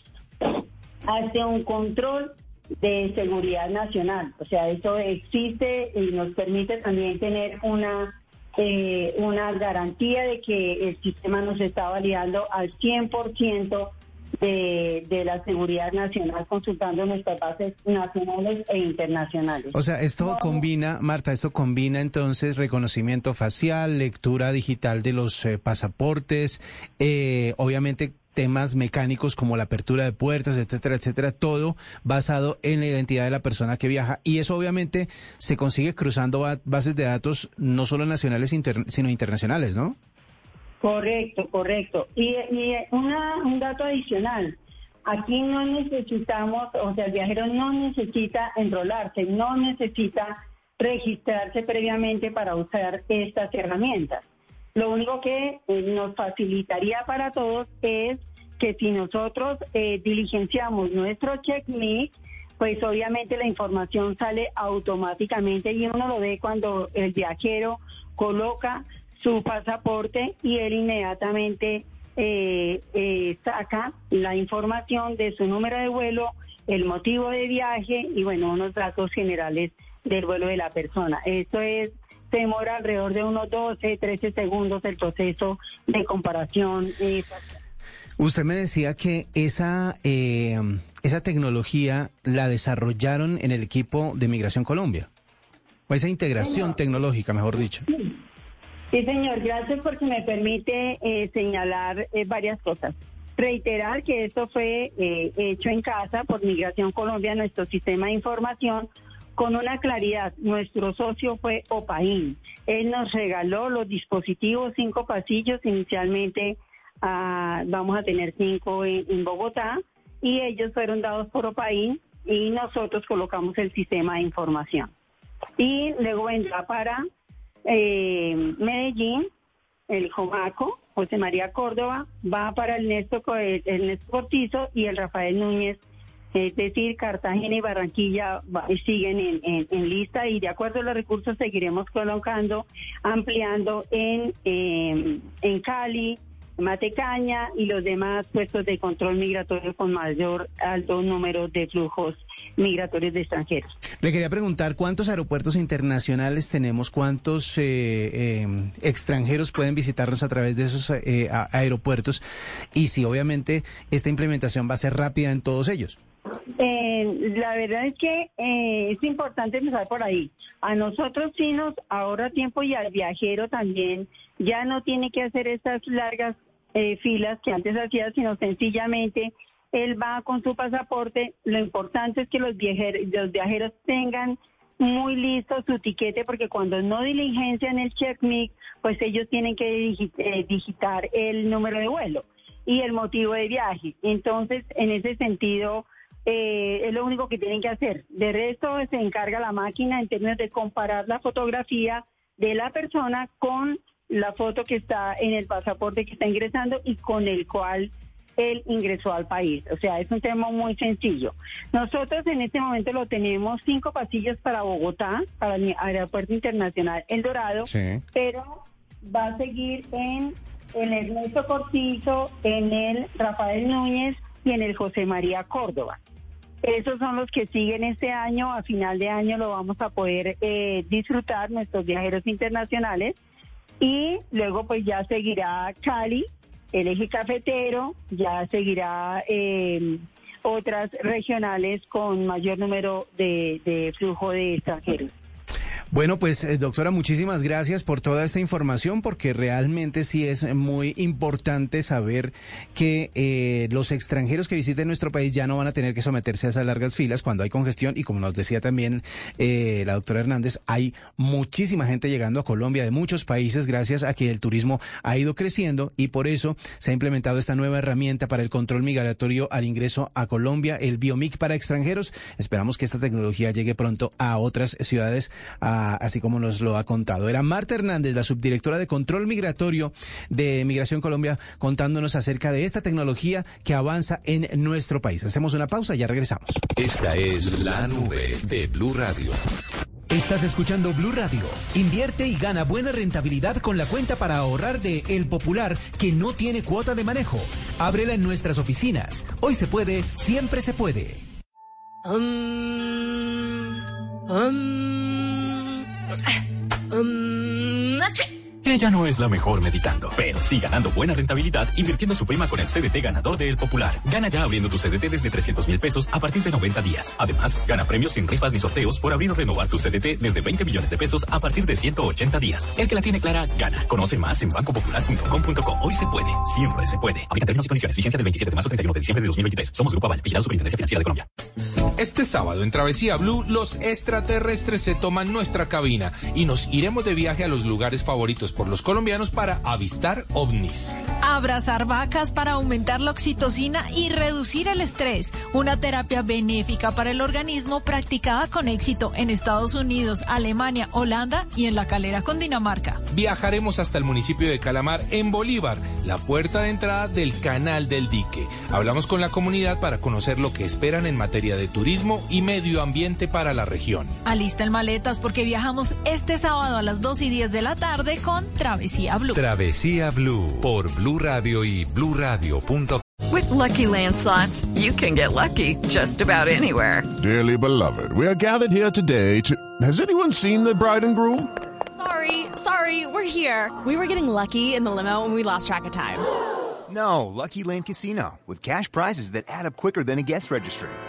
hace un control de seguridad nacional. O sea, eso existe y nos permite también tener una eh, una garantía de que el sistema nos está validando al 100% de, de la seguridad nacional, consultando nuestras bases nacionales e internacionales. O sea, esto combina, Marta, esto combina entonces reconocimiento facial, lectura digital de los eh, pasaportes, eh, obviamente temas mecánicos como la apertura de puertas, etcétera, etcétera, todo basado en la identidad de la persona que viaja. Y eso obviamente se consigue cruzando ba- bases de datos no solo nacionales, inter- sino internacionales, ¿no? Correcto, correcto. Y, un dato adicional. Aquí no necesitamos, o sea, el viajero no necesita enrolarse, no necesita registrarse previamente para usar estas herramientas. Lo único que eh, nos facilitaría para todos es que si nosotros eh, diligenciamos nuestro check-me, pues obviamente la información sale automáticamente y uno lo ve cuando el viajero coloca su pasaporte y él inmediatamente eh, eh, saca la información de su número de vuelo, el motivo de viaje y bueno, unos datos generales del vuelo de la persona. Esto es se demora alrededor de unos 12, 13 segundos el proceso de comparación. eh, Usted me decía que esa, eh, esa tecnología la desarrollaron en el equipo de Migración Colombia. O esa integración tecnológica, mejor dicho. Sí, señor, gracias porque me permite eh, señalar eh, varias cosas. Reiterar que esto fue eh, hecho en casa por Migración Colombia, nuestro sistema de información, con una claridad. Nuestro socio fue Opaín. Él nos regaló los dispositivos, cinco pasillos. Inicialmente ah, vamos a tener cinco en, en Bogotá y ellos fueron dados por Opaín y nosotros colocamos el sistema de información. Y luego vendrá para eh, Medellín, el Jomaco, José María Córdoba, va para el Néstor, el Néstor Cortizo y el Rafael Núñez, es decir, Cartagena y Barranquilla siguen en, en- en lista y de acuerdo a los recursos seguiremos colocando, ampliando en, eh, en Cali, Matecaña y los demás puestos de control migratorio con mayor alto número de flujos migratorios de extranjeros. Le quería preguntar cuántos aeropuertos internacionales tenemos, cuántos eh, eh, extranjeros pueden visitarnos a través de esos eh, aeropuertos y si obviamente esta implementación va a ser rápida en todos ellos. Eh, la verdad es que eh, es importante empezar por ahí. A nosotros sí nos ahorra tiempo y al viajero también ya no tiene que hacer estas largas eh, filas que antes hacía, sino sencillamente él va con su pasaporte. Lo importante es que los viajeros, los viajeros tengan muy listo su tiquete porque cuando no diligencian el check-me, pues ellos tienen que eh, digitar el número de vuelo y el motivo de viaje. Entonces, en ese sentido, eh, es lo único que tienen que hacer. De resto, se encarga la máquina en términos de comparar la fotografía de la persona con la foto que está en el pasaporte que está ingresando y con el cual él ingresó al país. O sea, es un tema muy sencillo. Nosotros en este momento lo tenemos cinco pasillos para Bogotá, para el Aeropuerto Internacional El Dorado, Sí. pero va a seguir en el Ernesto Cortizo, en el Rafael Núñez y en el José María Córdoba. Esos son los que siguen este año. A final de año lo vamos a poder eh, disfrutar nuestros viajeros internacionales. Y luego pues ya seguirá Cali, el eje cafetero, ya seguirá eh, otras regionales con mayor número de, de flujo de extranjeros. Bueno, pues eh, doctora, muchísimas gracias por toda esta información, porque realmente sí es muy importante saber que eh, los extranjeros que visiten nuestro país ya no van a tener que someterse a esas largas filas cuando hay congestión y como nos decía también eh, la doctora Hernández, hay muchísima gente llegando a Colombia de muchos países gracias a que el turismo ha ido creciendo y por eso se ha implementado esta nueva herramienta para el control migratorio al ingreso a Colombia, el Biomic para extranjeros. Esperamos que esta tecnología llegue pronto a otras ciudades, a- así como nos lo ha contado. Era Marta Hernández, la subdirectora de control migratorio de Migración Colombia, contándonos acerca de esta tecnología que avanza en nuestro país. Hacemos una pausa y ya regresamos. Esta es la nube de Blue Radio. Estás escuchando Blue Radio. Invierte y gana buena rentabilidad con la cuenta para ahorrar de El Popular que no tiene cuota de manejo. Ábrela en nuestras oficinas. Hoy se puede, siempre se puede. Um, that's it. Ella no es la mejor meditando, pero sí ganando buena rentabilidad invirtiendo su prima con el CDT ganador de El Popular. Gana ya abriendo tu CDT desde 300 mil pesos a partir de 90 días. Además, gana premios sin rifas ni sorteos por abrir o renovar tu CDT desde 20 millones de pesos a partir de 180 días. El que la tiene clara, gana. Conoce más en bancopopular.com.co. Hoy se puede, siempre se puede. Aplica términos y condiciones. Vigencia del 27 de marzo al 31 de diciembre de 2023. Somos Grupo Aval, vigilado Superintendencia Financiera de Colombia. Este sábado en Travesía Blue, los extraterrestres se toman nuestra cabina y nos iremos de viaje a los lugares favoritos por los colombianos para avistar ovnis. Abrazar vacas para aumentar la oxitocina y reducir el estrés. Una terapia benéfica para el organismo practicada con éxito en Estados Unidos, Alemania, Holanda y en la calera con Dinamarca. Viajaremos hasta el municipio de Calamar, en Bolívar, la puerta de entrada del Canal del Dique. Hablamos con la comunidad para conocer lo que esperan en materia de turismo y medio ambiente para la región. Alisten maletas porque viajamos este sábado a las 2 y 10 de la tarde con Travesía Blue. Travesía Blue por Blue Radio y bluradio.com. With Lucky Land slots, you can get lucky just about anywhere. Dearly beloved, we are gathered here today to. Has anyone seen the bride and groom? Sorry, sorry, we're here. We were getting lucky in the limo and we lost track of time. No, Lucky Land Casino, with cash prizes that add up quicker than a guest registry.